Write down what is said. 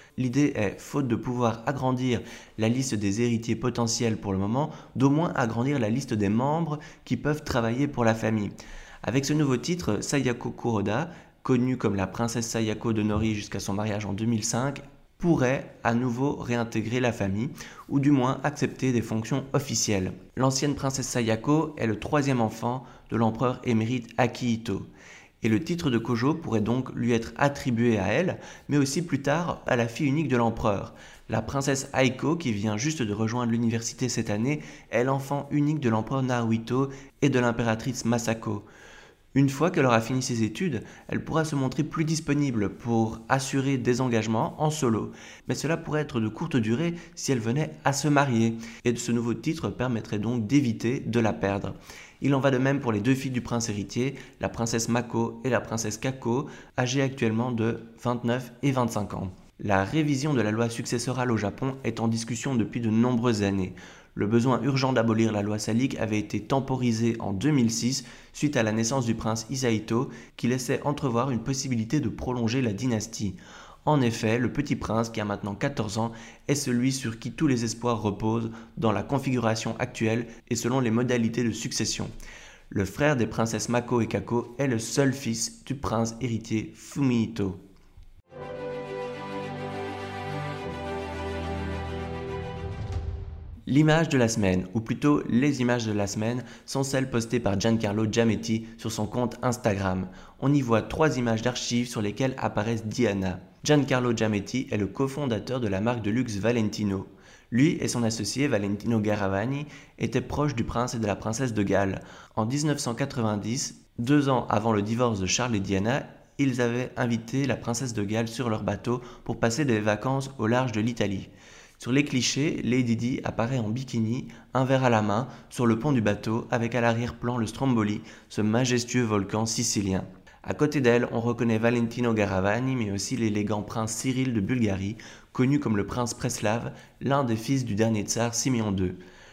L'idée est, faute de pouvoir agrandir la liste des héritiers potentiels pour le moment, d'au moins agrandir la liste des membres qui peuvent travailler pour la famille. Avec ce nouveau titre, Sayako Kuroda connue comme la princesse Sayako de Nori jusqu'à son mariage en 2005, pourrait à nouveau réintégrer la famille, ou du moins accepter des fonctions officielles. L'ancienne princesse Sayako est le troisième enfant de l'empereur émérite Akihito, et le titre de Kojo pourrait donc lui être attribué à elle, mais aussi plus tard à la fille unique de l'empereur. La princesse Aiko, qui vient juste de rejoindre l'université cette année, est l'enfant unique de l'empereur Naruhito et de l'impératrice Masako. Une fois qu'elle aura fini ses études, elle pourra se montrer plus disponible pour assurer des engagements en solo. Mais cela pourrait être de courte durée si elle venait à se marier, et ce nouveau titre permettrait donc d'éviter de la perdre. Il en va de même pour les deux filles du prince héritier, la princesse Mako et la princesse Kako, âgées actuellement de 29 et 25 ans. La révision de la loi successorale au Japon est en discussion depuis de nombreuses années. Le besoin urgent d'abolir la loi salique avait été temporisé en 2006 suite à la naissance du prince Isaito qui laissait entrevoir une possibilité de prolonger la dynastie. En effet, le petit prince, qui a maintenant 14 ans, est celui sur qui tous les espoirs reposent dans la configuration actuelle et selon les modalités de succession. Le frère des princesses Mako et Kako est le seul fils du prince héritier Fumihito. L'image de la semaine, ou plutôt les images de la semaine, sont celles postées par Giancarlo Giametti sur son compte Instagram. On y voit trois images d'archives sur lesquelles apparaissent Diana. Giancarlo Giametti est le cofondateur de la marque de luxe Valentino. Lui et son associé Valentino Garavani étaient proches du prince et de la princesse de Galles. En 1990, deux ans avant le divorce de Charles et Diana, ils avaient invité la princesse de Galles sur leur bateau pour passer des vacances au large de l'Italie. Sur les clichés, Lady Di apparaît en bikini, un verre à la main, sur le pont du bateau, avec à l'arrière-plan le Stromboli, ce majestueux volcan sicilien. À côté d'elle, on reconnaît Valentino Garavani, mais aussi l'élégant prince Cyril de Bulgarie, connu comme le prince Preslav, l'un des fils du dernier tsar Simeon II.